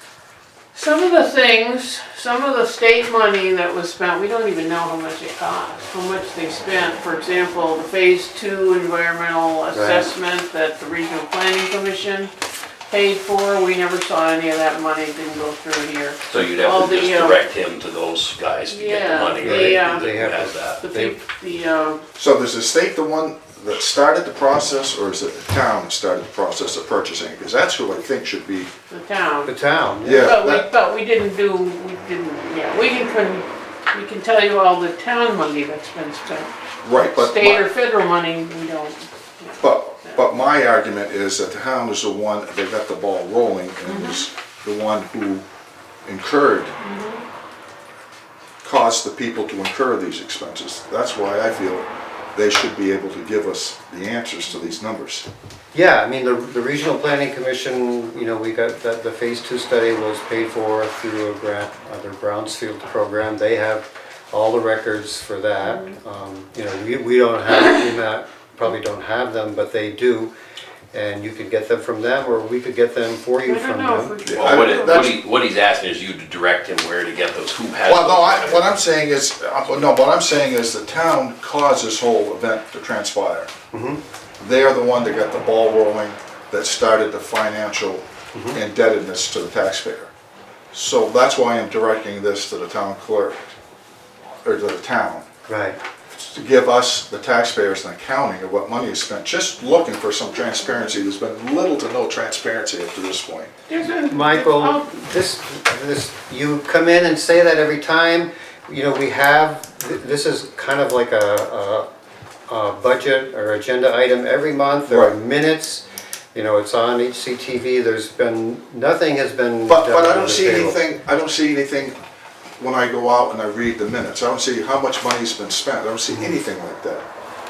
Some of the things, some of the state money that was spent, we don't even know how much it cost, how much they spent. For example, the phase two environmental assessment that the regional planning commission paid for, we never saw any of that money, It didn't go through here. So you'd All have to the, just um, direct him to those guys to get Yeah, the money, the, right? uh, Who They have has to- that? The, They- peop- the, uh, So does the state the one that started the process, or is it the town that started the process of purchasing? Because that's who I think should be, the town. the town, yeah. Yeah, But we, that- but we didn't do, we didn't, yeah, we can, couldn't- we can tell you all the town money that's been spent. right, but, State or my- federal money, we don't. but, but my argument is that the town is the one that got the ball rolling and is the one who incurred, caused the people to incur these expenses. That's why I feel they should be able to give us the answers to these numbers. Yeah, I mean, the, the Regional Planning Commission, you know, we got, that, the phase two study was paid for through a grant, uh, their Brownsfield program, they have all the records for that. Mm-hmm. Um, You know, we, we don't have, we not, probably don't have them, but they do, and you could get them from them, or we could get them for I you don't from know if we them. could. Well, what it- what That's- he, what he's asking is you to direct him where to get those, who has. Well, no, I, those. what I'm saying is, uh, no, what I'm saying is the town caused this whole event to transpire. They are the one that got the ball rolling, that started the financial indebtedness to the taxpayer. So that's why I'm directing this to the town clerk, or to the town, Right, to give us, the taxpayers, an accounting of what money is spent, just looking for some transparency. There's been little to no transparency up to this point. There's a- Michael, Oh, this, this, you come in and say that every time, you know, we have, th- this is kind of like a, a, a budget or agenda item every month, there are Right. minutes, you know, it's on HCTV, there's been, nothing has been But, but done I on don't the see table. anything, I don't see anything when I go out and I read the minutes. I don't see how much money's been spent. I don't see anything like that.